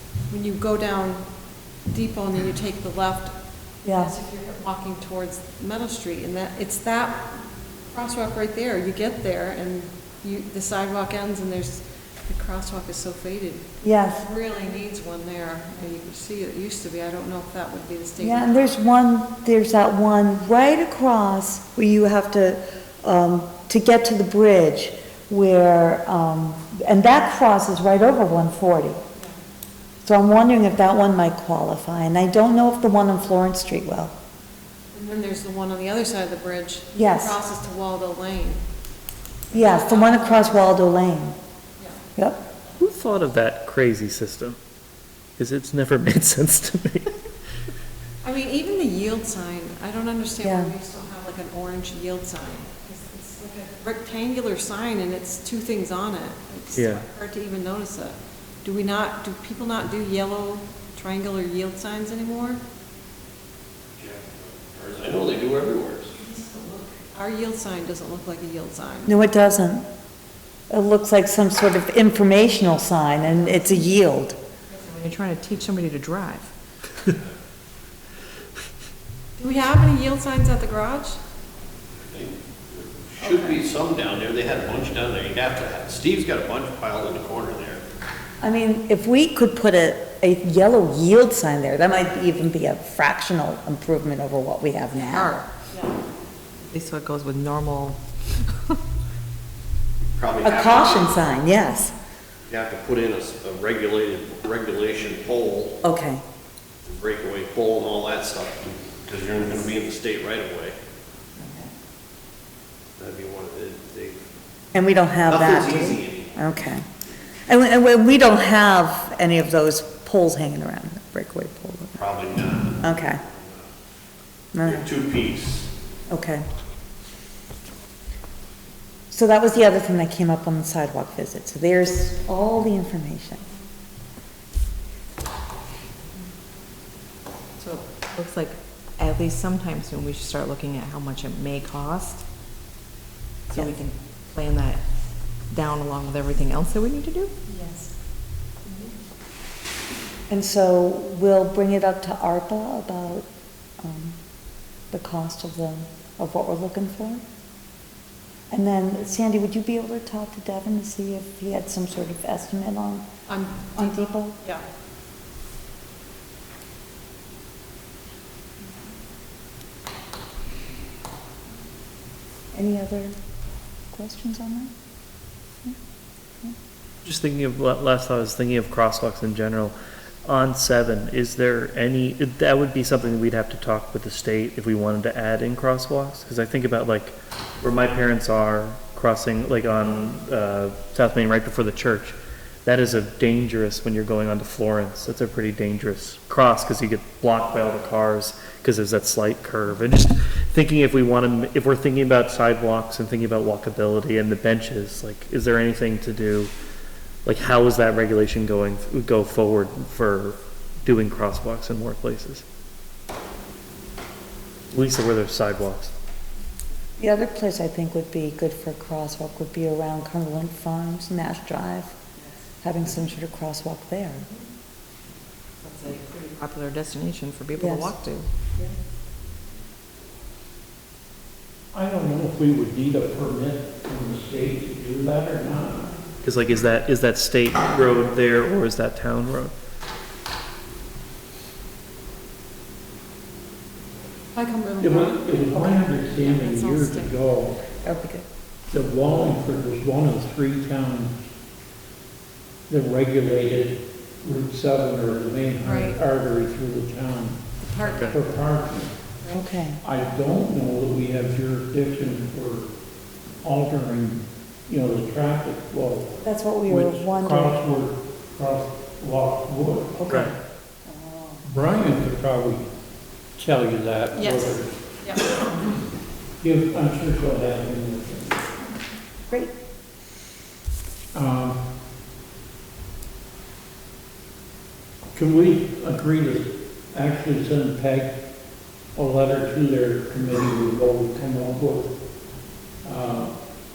when you go down Depot and then you take the left, Yeah. as if you're walking towards Meadow Street, and that, it's that crosswalk right there. You get there and you, the sidewalk ends and there's, the crosswalk is so faded. Yes. Really needs one there, and you can see it used to be, I don't know if that would be the state. Yeah, and there's one, there's that one right across where you have to, um, to get to the bridge where, um, and that crosses right over 140. So I'm wondering if that one might qualify, and I don't know if the one on Florence Street will. And then there's the one on the other side of the bridge. that Yes. Crosses to Waldo Lane. Yes, the one across Waldo Lane. Yep. Who thought of that crazy system? Because it's never made sense to me. I mean, even the yield sign, I don't understand why Yeah. we still have like an orange yield sign. It's- It's like a rectangular sign and it's two things on it. It's Yeah. Hard to even notice it. Do we not, do people not do yellow triangular yield signs anymore? I know they do everywhere. Our yield sign doesn't look like a yield sign. No, it doesn't. It looks like some sort of informational sign, and it's a yield. When you're trying to teach somebody to drive. Do we have any yield signs at the garage? Should be some down there, they had a bunch down there, you'd have to have, Steve's got a bunch piled in the corner there. I mean, if we could put a, a yellow yield sign there, that might even be a fractional improvement over what we have now. At least so it goes with normal. Probably A have to- caution sign, yes. You have to put in a, s- a regulated, regulation pole, Okay, breakaway pole and all that stuff, because you're gonna be in the state right away. That'd be one of the, they, and we don't have that. nothing's do we? easy anymore. Okay. And, we- and we- we don't have any of those poles hanging around, breakaway pole. Probably not. Okay. All right. They're two-piece. Okay. So that was the other thing that came up on the sidewalk visit, so there's all the information. So it looks like at least sometime soon, we should start looking at how much it may cost. So we Yes. can plan that down along with everything else that we need to do. Yes. Mm-hmm. And so we'll bring it up to ARPA about, um, the cost of the, of what we're looking for. And then Sandy, would you be able to talk to Devin to see if he had some sort of estimate on, On, on Depot? yeah. Any other questions on that? Just thinking of, la- last I was thinking of crosswalks in general. On seven, is there any, that would be something we'd have to talk with the state if we wanted to add in crosswalks? Because I think about like where my parents are crossing, like on, uh, South Main right before the church. That is a dangerous, when you're going onto Florence, that's a pretty dangerous cross because you get blocked by all the cars because there's that slight curve. And just thinking if we want to, if we're thinking about sidewalks and thinking about walkability and the benches, like, is there anything to do? like how is that regulation going go forward for doing crosswalks in more places? Lisa, where there's sidewalks. The other place I think would be good for a crosswalk would be around Cumberland Farms, Nash Drive, having some sort of crosswalk there. That's a pretty popular destination for people to Yes. walk to. I don't know if we would need a permit from the state to do that or not. Because like, is that, is that state road there or is that town road? I come really It well. was, it was my understanding That's all years state. ago That would be good. that Wallingford was one of three towns that regulated Route 7 or the main Right. artery through the town Park- Okay. for parking. Okay, I don't know that we have jurisdiction for altering, you know, the traffic flow. that's what we were Which wondering. crossword, crosswalk would. Okay. Brian Oh. could probably tell you that. Yes. whether- Yeah. Give, I'm sure she'll have him. Great. Um, Can we agree to actually send Peg a letter to their committee, we'll come up with, uh,